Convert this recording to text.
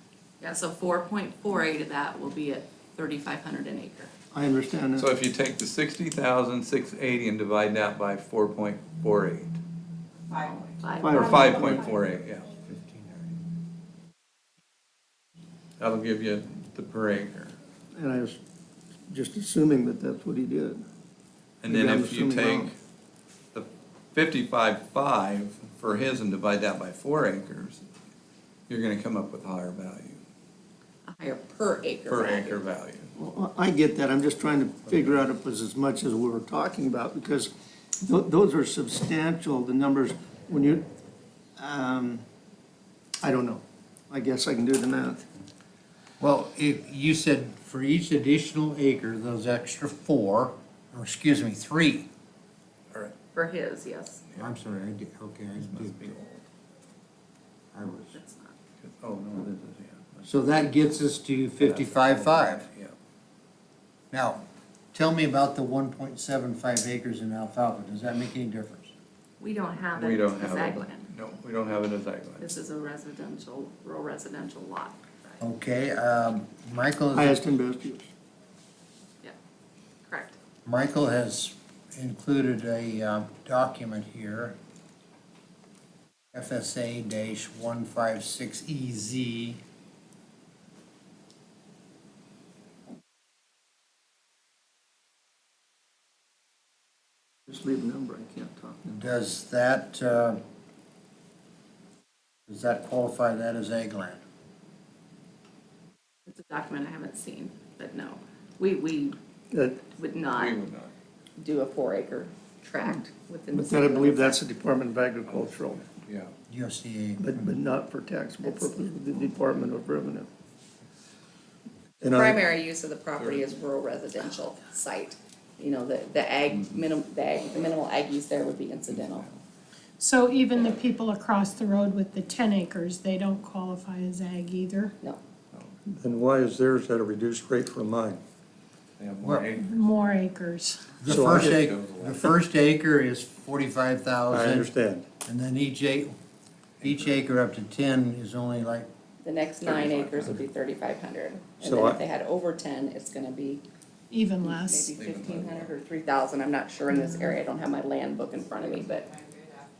Yeah, so four point four eight of that will be at thirty-five hundred an acre. I understand So that. if you take the sixty thousand, six eighty and divide that by four point four eight, or five point four eight, yeah. That'll give you the per acre. And I was just assuming that that's what he did. And then Maybe I'm if you assuming take wrong. the fifty-five five for his and divide that by four acres, you're gonna come up with a higher value, A higher per acre. per value. acre value. Well, I get that, I'm just trying to figure out if it was as much as we were talking about, because tho- those are substantial, the numbers, when you, um, I don't know. I guess I can do the math. Well, if, you said for each additional acre, those extra four, or excuse me, three. All right, For his, yes, I'm sorry, I did, okay, I must be did, old. I was. that's not, Oh, no, this is, yeah. So that gets us to fifty-five five. Yeah. Now, tell me about the one point seven five acres in alfalfa, does that make any difference? we don't have We it don't as have ag it. land. No, we don't have it as ag land. This is a residential, rural residential lot. Oh. Okay, um, Michael, is- Highest and best use. Yeah, correct. Michael has included a, um, document here. FSA dash one five six E EZ. Just leave a number, I can't talk. Does that, uh, does that qualify that as ag land? It's a document I haven't seen, but no, we, we Uh, That- would We not would not. do a four acre tract within the. But then I city believe limits. that's the Department of Agricultural, Yeah. USDA. but, but not for taxable purposes, the Department of Revenue. And I- Primary use of the property is rural residential site. You know, the, the ag, Mm-hmm. minim, the ag, the minimal ag use there would be incidental. So even the people across the road with the ten acres, they don't qualify as ag either. No, Then why is theirs at a reduced rate from mine? They have more Well- acre. More acres. The So I first get- acre, the first acre is forty-five I thousand. understand. And then each acre, each acre up to ten is only like, the next nine acres would be thirty-five hundred. And So then I- if they had over ten, it's gonna be Even less. maybe fifteen hundred or three thousand, I'm not sure in this area, I don't have my land book in front of me, but.